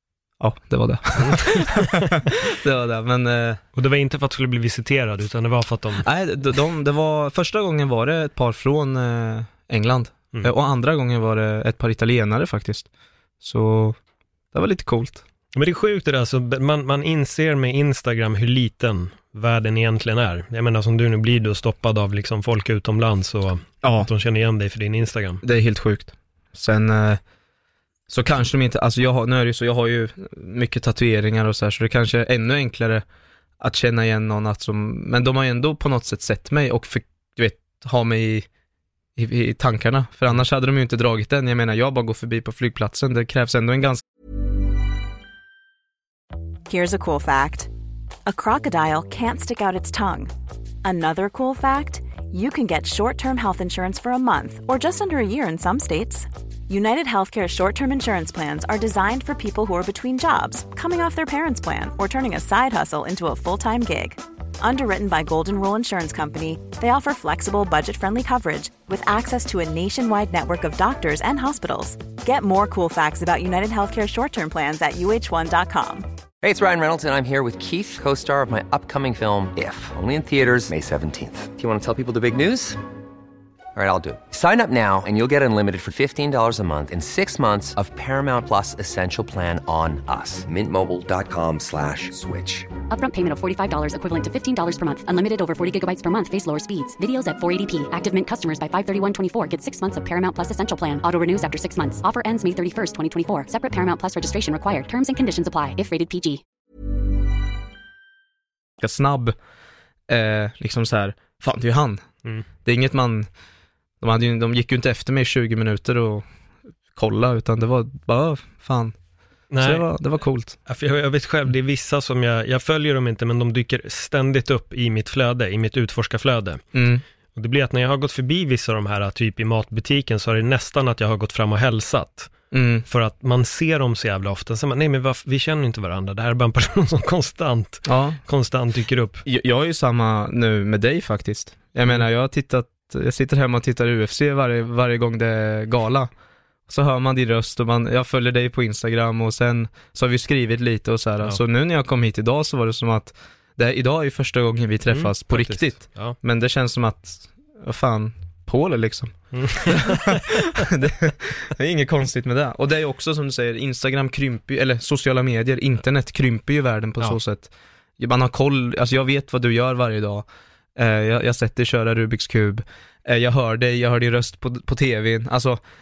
ja, det var det. det var det, men eh, Och det var inte för att du skulle bli visiterad, utan det var för att de... nej, de, de, det var, första gången var det ett par från eh, England. Mm. Eh, och andra gången var det ett par italienare faktiskt. Så det var lite coolt. Men det är sjukt det där, alltså, man, man inser med Instagram hur liten världen egentligen är. Jag menar som du nu blir du stoppad av liksom folk utomlands och Ja. att de känner igen dig för din Instagram. Det är helt sjukt. Sen eh, så kanske de inte, alltså jag har, nu är det ju så, jag har ju mycket tatueringar och så här, så det kanske är ännu enklare att känna igen någon att som, men de har ju ändå på något sätt sett mig och för, du vet, ha mig i, i, i tankarna. För annars hade de ju inte dragit den. Jag menar, jag bara går förbi på flygplatsen. Det krävs ändå en ganska Here's a cool fact a crocodile can't stick out its tongue. Another cool fact you can get short term health insurance for a month or just under a year in some states. United Healthcare short term insurance plans are designed for people who are between jobs, coming off their parents' plan, or turning a side hustle into a full time gig. Underwritten by Golden Rule Insurance Company, they offer flexible, budget friendly coverage with access to a nationwide network of doctors and hospitals. Get more cool facts about United Healthcare short term plans at uh1.com. Hey, it's Ryan Reynolds, and I'm here with Keith, co star of my upcoming film, If, only in theaters, May 17th. Do you want to tell people the big news? All right, I'll do it. Sign up now and you'll get unlimited for $15 a month in six months of Paramount Plus Essential Plan on us. Mintmobile.com slash switch. Upfront payment of $45 equivalent to $15 per month. Unlimited over 40 gigabytes per month. Face lower speeds. Videos at 480p. Active Mint customers by 531.24 get six months of Paramount Plus Essential Plan. Auto renews after six months. Offer ends May 31st, 2024. Separate Paramount Plus registration required. Terms and conditions apply if rated PG. snabb, eh, liksom så här, fan det är ju han. Mm. Det är inget man, de, hade ju, de gick ju inte efter mig i 20 minuter och kolla, utan det var bara, fan. Så Nej, det var, det var coolt. Jag, jag vet själv, det är vissa som jag, jag följer dem inte, men de dyker ständigt upp i mitt flöde, i mitt utforskarflöde. Mm. Och det blir att när jag har gått förbi vissa av de här, typ i matbutiken, så är det nästan att jag har gått fram och hälsat. Mm. För att man ser dem så jävla ofta, så man, nej men varf- vi känner inte varandra, det här är bara en person som konstant, Ja, konstant dyker upp. jag, jag är ju samma nu med dig faktiskt. Jag menar, jag har tittat, jag sitter hemma och tittar UFC varje, varje gång det är gala. Så hör man din röst och man, jag följer dig på Instagram och sen så har vi skrivit lite och så här. Ja. Så nu när jag kom hit idag så var det som att, det, idag är ju första gången vi träffas Mm, på faktiskt. riktigt. Ja. Men det känns som att, vad fan, Paul liksom. Mm. det, det är inget konstigt med det. Och det är också som du säger, Instagram krymper eller sociala medier, internet krymper ju världen på Ja. så sätt. Man har koll, alltså jag vet vad du gör varje dag. Eh, jag, har sett dig köra Rubiks kub. Eh, jag hör dig, jag hör din röst på, på tvn. Alltså,